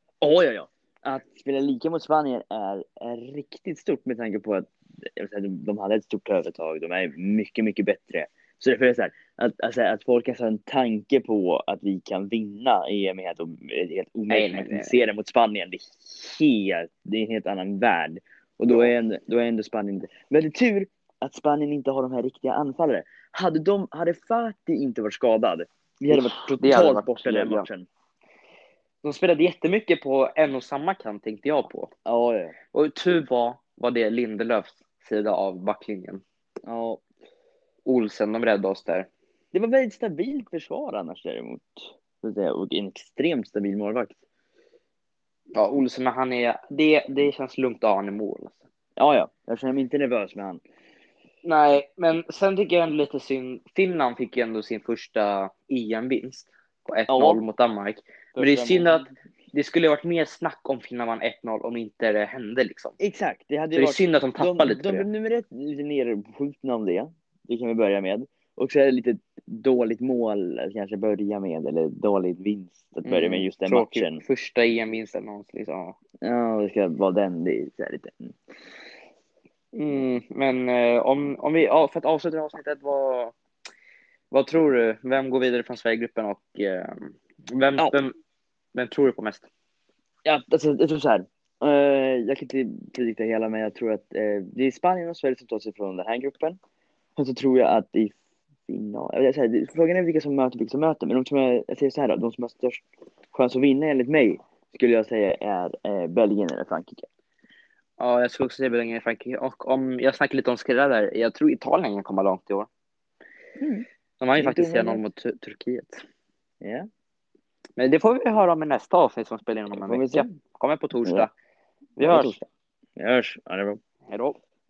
Oh, ja, ja. Att spela lika mot Spanien är, är riktigt stort med tanke på att jag vill säga, de, de hade ett stort övertag. De är mycket, mycket bättre. Så därför är det så här, att, alltså, att folk har så en tanke på att vi kan vinna EM är helt, om- är helt Nej, omöjligt. nej, Man nej. kan se det mot Spanien. Det är, helt, det är en helt annan värld. Och då är, ändå, då är ändå Spanien inte... Men det är tur att Spanien inte har de här riktiga anfallare. Hade, de, hade Fati inte varit skadad, vi hade varit Det hade totalt varit borta den jävla- matchen. De spelade jättemycket på en och samma kant tänkte jag på. Ja, ja. Och tur var, var det Lindelöfs sida av backlinjen. ja. Olsen, de räddade oss där. Det var väldigt stabilt försvar annars däremot. Så att säga, Och en extremt stabil målvakt. Ja, Olsen, men han är... Det, det känns lugnt att ha han i mål. Alltså. Ja, ja. Jag känner mig inte nervös med han. Nej, men sen tycker jag ändå lite synd. Finland fick ju ändå sin första EM-vinst på 1-0 Ja. mot Danmark. Men det är synd att det skulle ha varit mer snack om Finland vann 1-0 om inte det hände liksom. Exakt, det hade Så ju det är varit... synd att de tappar de, lite de på blev det. nummer ett lite nerskjutna om det. Det kan vi börja med. Och så är det lite dåligt mål att kanske börja med, eller dålig vinst att börja med Mm, just den tråkigt. matchen. Första EM-vinsten någonsin. Liksom. ja. Ja, det ska vara den. Det är så här lite... mm. Mm, men eh, om, om vi, ja, för att avsluta det här avsnittet, vad, vad tror du? Vem går vidare från Sverigegruppen och eh, vem, Ja. vem, vem tror du på mest? Ja, alltså, jag tror så här. Eh, jag kan inte predikta hela, men jag tror att eh, det är Spanien och Sverige som tar sig från den här gruppen. Och så tror jag att i final... Jag vill säga, det- frågan är vilka som möter vilka som möter, men de som är, jag säger så här då, de som har störst chans att vinna enligt mig skulle jag säga är eh, Belgien eller Frankrike. Ja, jag skulle också säga Belgien och Frankrike. Och om jag snackar lite om skrällar där, jag tror Italien kan komma långt i år. Mm. De vann ju Inte faktiskt 1-0 omöjligt. mot Tur- Turkiet. Ja, Men det får vi höra om i nästa avsnitt som spelar in om en får vi se. vecka. Kommer på torsdag. Ja. Vi hörs. Vi hörs. Ha det bra. Hej då.